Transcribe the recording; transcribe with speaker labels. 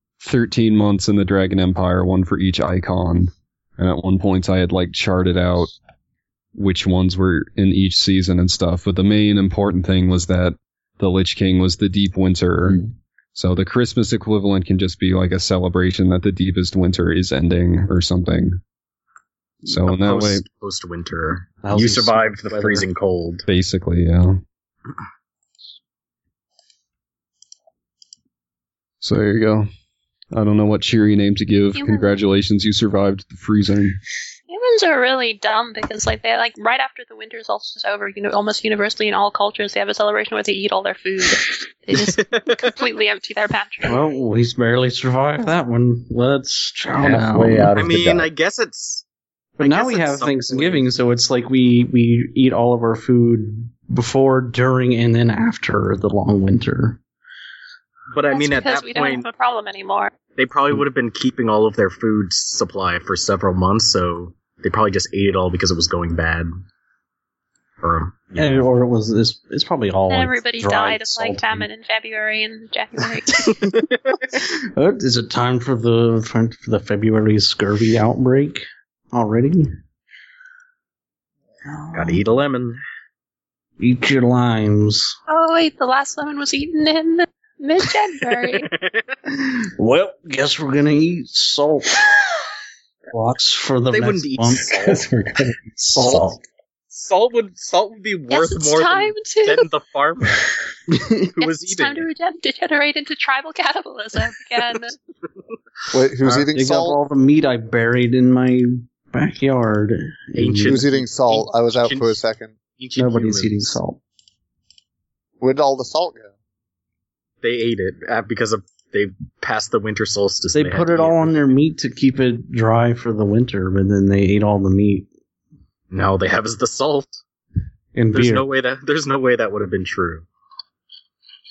Speaker 1: 13 months in the Dragon Empire, one for each icon. And at one point I had like charted out which ones were in each season and stuff, but the main important thing was that the Lich King was the deep winter.
Speaker 2: Hmm.
Speaker 1: So the Christmas equivalent can just be like a celebration that the deepest winter is ending or something. So in that way,
Speaker 3: post winter,
Speaker 4: Lousy
Speaker 3: you survived the
Speaker 4: weather.
Speaker 3: freezing cold.
Speaker 1: Basically, yeah. So there you go. I don't know what cheery name to give.
Speaker 5: You were-
Speaker 1: Congratulations, you survived the freezing.
Speaker 5: Humans are really dumb because like they like right after the winter solstice is over, you know, almost universally in all cultures they have a celebration where they eat all their food. They just completely empty their pantry.
Speaker 4: Well, he's barely survived that one. Let's chow
Speaker 2: Halfway
Speaker 4: down.
Speaker 2: out
Speaker 3: I
Speaker 2: of
Speaker 3: mean,
Speaker 2: the
Speaker 3: I
Speaker 2: I...
Speaker 3: guess it's.
Speaker 4: But
Speaker 3: I
Speaker 4: now
Speaker 3: guess
Speaker 4: we
Speaker 3: at
Speaker 4: have
Speaker 3: some point-
Speaker 4: Thanksgiving, so it's like we we eat all of our food before, during, and then after the long winter.
Speaker 3: But I
Speaker 5: That's
Speaker 3: mean, at
Speaker 5: because
Speaker 3: that
Speaker 5: we don't
Speaker 3: point,
Speaker 5: have a problem anymore.
Speaker 3: they probably would have been keeping all of their food supply for several months, so they probably just ate it all because it was going bad. Or you
Speaker 4: And-
Speaker 3: know,
Speaker 4: or it was it's, it's probably
Speaker 3: Oh,
Speaker 4: all.
Speaker 5: and
Speaker 4: like,
Speaker 5: everybody
Speaker 4: dried,
Speaker 5: died of
Speaker 4: salty.
Speaker 5: like famine in February and January.
Speaker 4: Uh, Is it time for the for the February scurvy outbreak already?
Speaker 3: gotta eat a lemon.
Speaker 4: Eat your limes.
Speaker 5: oh wait, the last lemon was eaten in mid January.
Speaker 4: Well, guess we're gonna eat salt. Lots for the
Speaker 3: they
Speaker 4: next
Speaker 3: wouldn't eat
Speaker 4: month.
Speaker 3: salt.
Speaker 2: we're gonna eat
Speaker 4: Salt.
Speaker 2: salt.
Speaker 3: Salt would salt would be
Speaker 5: yes,
Speaker 3: worth
Speaker 5: it's
Speaker 3: more
Speaker 5: time
Speaker 3: than,
Speaker 5: to
Speaker 3: than the farmer who
Speaker 5: yes,
Speaker 3: was
Speaker 5: it's
Speaker 3: eating.
Speaker 5: time to regen- degenerate into tribal cannibalism again.
Speaker 6: Wait, who's
Speaker 4: I
Speaker 6: eating
Speaker 4: dig up
Speaker 6: salt?
Speaker 4: Uh, all the meat I buried in my backyard.
Speaker 3: Ancient-
Speaker 6: Who's eating salt? I was out for a second.
Speaker 3: it. Ancient
Speaker 4: Nobody's
Speaker 3: humans,
Speaker 4: eating salt.
Speaker 6: Where did all the salt go?
Speaker 3: They ate it uh, because of they passed the winter solstice.
Speaker 4: They
Speaker 3: and
Speaker 4: put
Speaker 3: had
Speaker 4: it
Speaker 3: to eat
Speaker 4: all on their meat to keep it dry for the winter, but then they ate all the meat
Speaker 3: No, they have is the salt.
Speaker 4: and
Speaker 3: There's
Speaker 4: beer.
Speaker 3: no way that there's no way that would have been true.